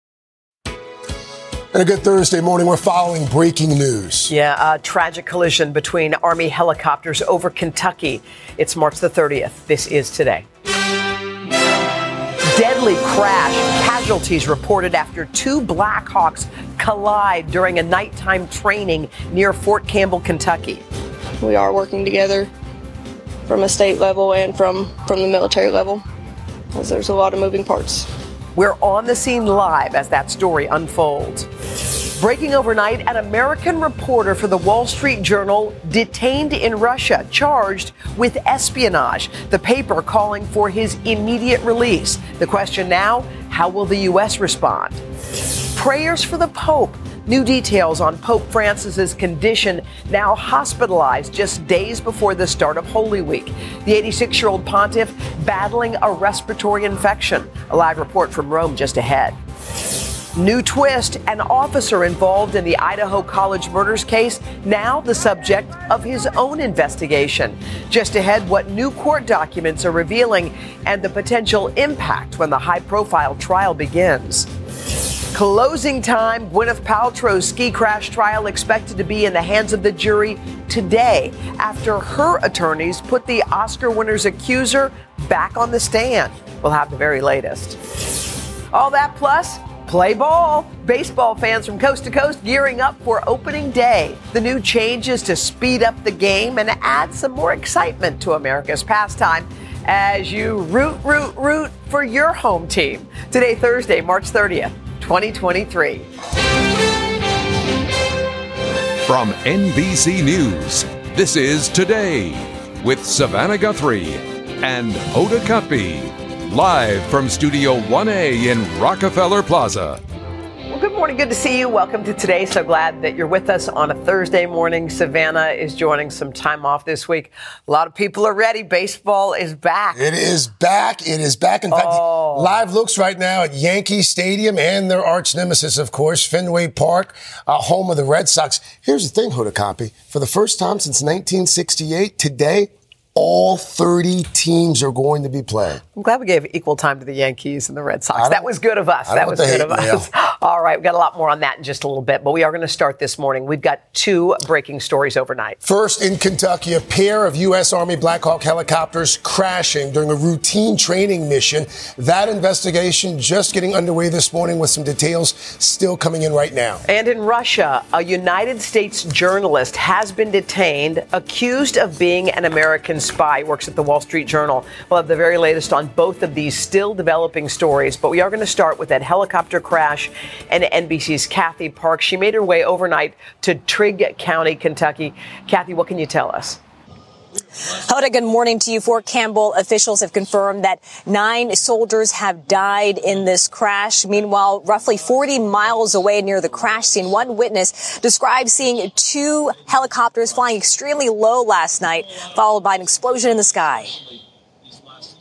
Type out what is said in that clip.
And a good Thursday morning, we're following breaking news. Yeah, a tragic collision between Army helicopters over Kentucky. It's March the 30th. This is today. Deadly crash. Casualties reported after two Blackhawks collide during a nighttime training near Fort Campbell, Kentucky. We are working together from a state level and from, from the military level, because there's a lot of moving parts. We're on the scene live as that story unfolds. Breaking overnight, an American reporter for the Wall Street Journal detained in Russia, charged with espionage. The paper calling for his immediate release. The question now how will the U.S. respond? Prayers for the Pope. New details on Pope Francis's condition, now hospitalized just days before the start of Holy Week. The 86 year old pontiff battling a respiratory infection. A live report from Rome just ahead. New twist an officer involved in the Idaho College murders case, now the subject of his own investigation. Just ahead, what new court documents are revealing and the potential impact when the high profile trial begins. Closing time, Gwyneth Paltrow's ski crash trial expected to be in the hands of the jury today after her attorneys put the Oscar winner's accuser back on the stand. We'll have the very latest. All that plus, play ball. Baseball fans from coast to coast gearing up for opening day. The new changes to speed up the game and add some more excitement to America's pastime as you root, root, root for your home team. Today, Thursday, March 30th. 2023. From NBC News, this is Today with Savannah Guthrie and Hoda Kotb, live from Studio 1A in Rockefeller Plaza. Morning. Good to see you. Welcome to today. So glad that you're with us on a Thursday morning. Savannah is joining some time off this week. A lot of people are ready. Baseball is back. It is back. It is back. In fact, Oh. live looks right now at Yankee Stadium and their arch nemesis, of course, Fenway Park, uh, home of the Red Sox. Here's the thing, Hoda Kotb. For the first time since 1968, today, all 30 teams are going to be playing. I'm glad we gave equal time to the Yankees and the Red Sox. That was good of us. That was good of us. All right, we've got a lot more on that in just a little bit, but we are going to start this morning. We've got two breaking stories overnight. First, in Kentucky, a pair of U.S. Army Black Hawk helicopters crashing during a routine training mission. That investigation just getting underway this morning with some details still coming in right now. And in Russia, a United States journalist has been detained, accused of being an American spy. Works at the Wall Street Journal. We'll have the very latest on both of these still developing stories, but we are going to start with that helicopter crash and NBC's Kathy Park. She made her way overnight to Trigg County, Kentucky. Kathy, what can you tell us? Hoda, good morning to you. Fort Campbell officials have confirmed that nine soldiers have died in this crash. Meanwhile, roughly 40 miles away near the crash scene, one witness described seeing two helicopters flying extremely low last night, followed by an explosion in the sky.